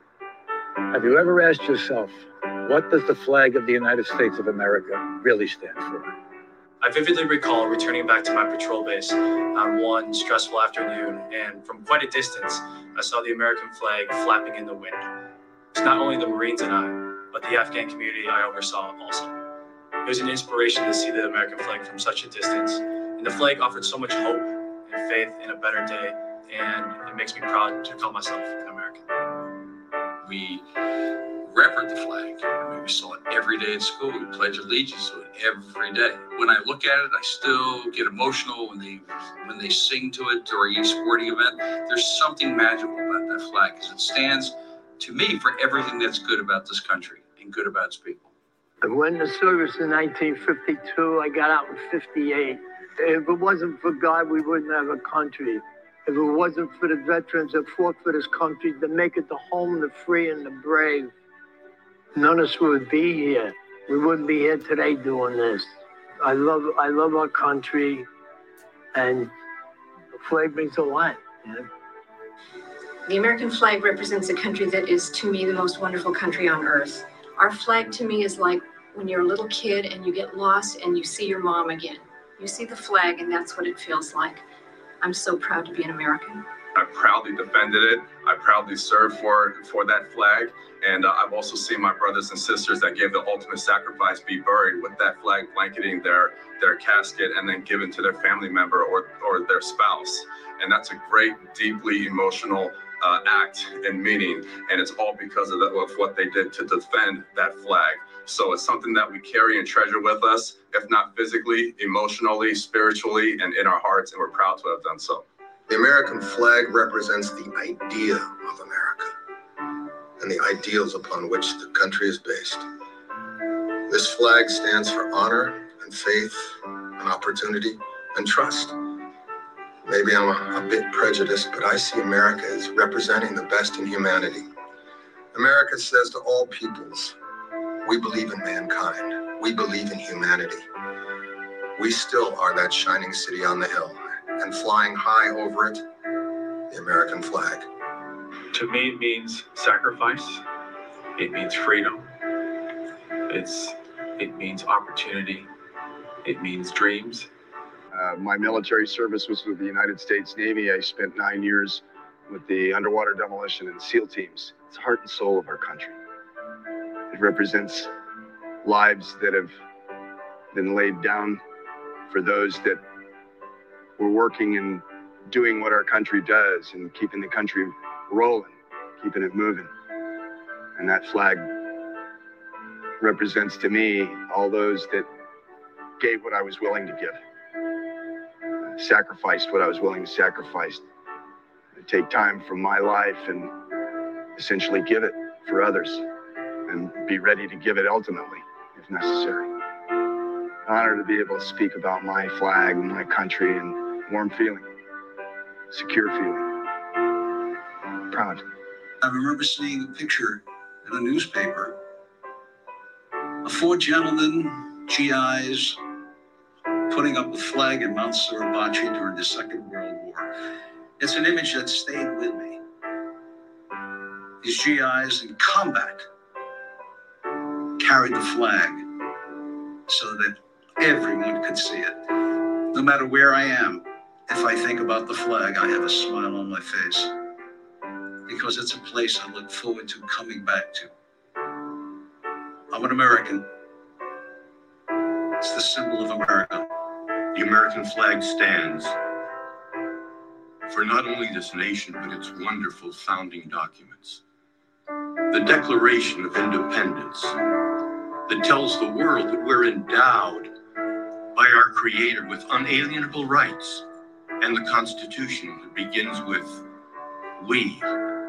Have you ever asked yourself, what does the flag of the United States of America really stand for? I vividly recall returning back to my patrol base on one stressful afternoon, and from quite a distance, I saw the American flag flapping in the wind. It's not only the Marines and I, but the Afghan community I oversaw also. It was an inspiration to see the American flag from such a distance, and the flag offered so much hope and faith in a better day, and it makes me proud to call myself an American. We revered the flag. I mean, we saw it every day in school. We pledge allegiance to it every day. When I look at it, I still get emotional when they when they sing to it during a sporting event. There's something magical about that flag because it stands to me for everything that's good about this country and good about its people. I went the service in 1952. I got out in 58. If it wasn't for God, we wouldn't have a country. If it wasn't for the veterans that fought for this country to make it the home, the free, and the brave, none of us would be here. We wouldn't be here today doing this. I love, I love our country, and the flag means a lot. The American flag represents a country that is, to me, the most wonderful country on earth. Our flag, to me, is like when you're a little kid and you get lost and you see your mom again. You see the flag, and that's what it feels like. I'm so proud to be an American. I proudly defended it. I proudly served for for that flag, and uh, I've also seen my brothers and sisters that gave the ultimate sacrifice be buried with that flag blanketing their their casket and then given to their family member or or their spouse. And that's a great, deeply emotional uh, act and meaning, and it's all because of, the, of what they did to defend that flag. So it's something that we carry and treasure with us, if not physically, emotionally, spiritually, and in our hearts, and we're proud to have done so. The American flag represents the idea of America and the ideals upon which the country is based. This flag stands for honor and faith and opportunity and trust. Maybe I'm a, a, bit prejudiced, but I see America as representing the best in humanity. America says to all peoples, we believe in mankind. We believe in humanity. We still are that shining city on the hill, and flying high over it, the American flag. To me, it means sacrifice. It means freedom. It's it means opportunity. It means dreams. Uh, my military service was with the United States Navy. I spent nine years with the underwater demolition and SEAL teams. It's the heart and soul of our country. Represents lives that have been laid down for those that were working and doing what our country does and keeping the country rolling, keeping it moving. And that flag represents to me all those that gave what I was willing to give sacrificed what I was willing to sacrifice. To take time from my life and essentially give it for others and be ready to give it ultimately if necessary. Honor to be able to speak about my flag and my country and warm feeling, secure feeling, proud. I remember seeing a picture in a newspaper of four gentlemen, GIs, putting up a flag in Mount Suribachi during the Second World War. It's an image that stayed with me. These GIs in combat carried the flag so that everyone could see it. No matter where I am, if I think about the flag, I have a smile on my face because it's a place I look forward to coming back to. I'm an American. It's the symbol of America the American flag stands for not only this nation, but its wonderful founding documents. The Declaration of Independence that tells the world that we're endowed by our Creator with unalienable rights, and the Constitution that begins with we,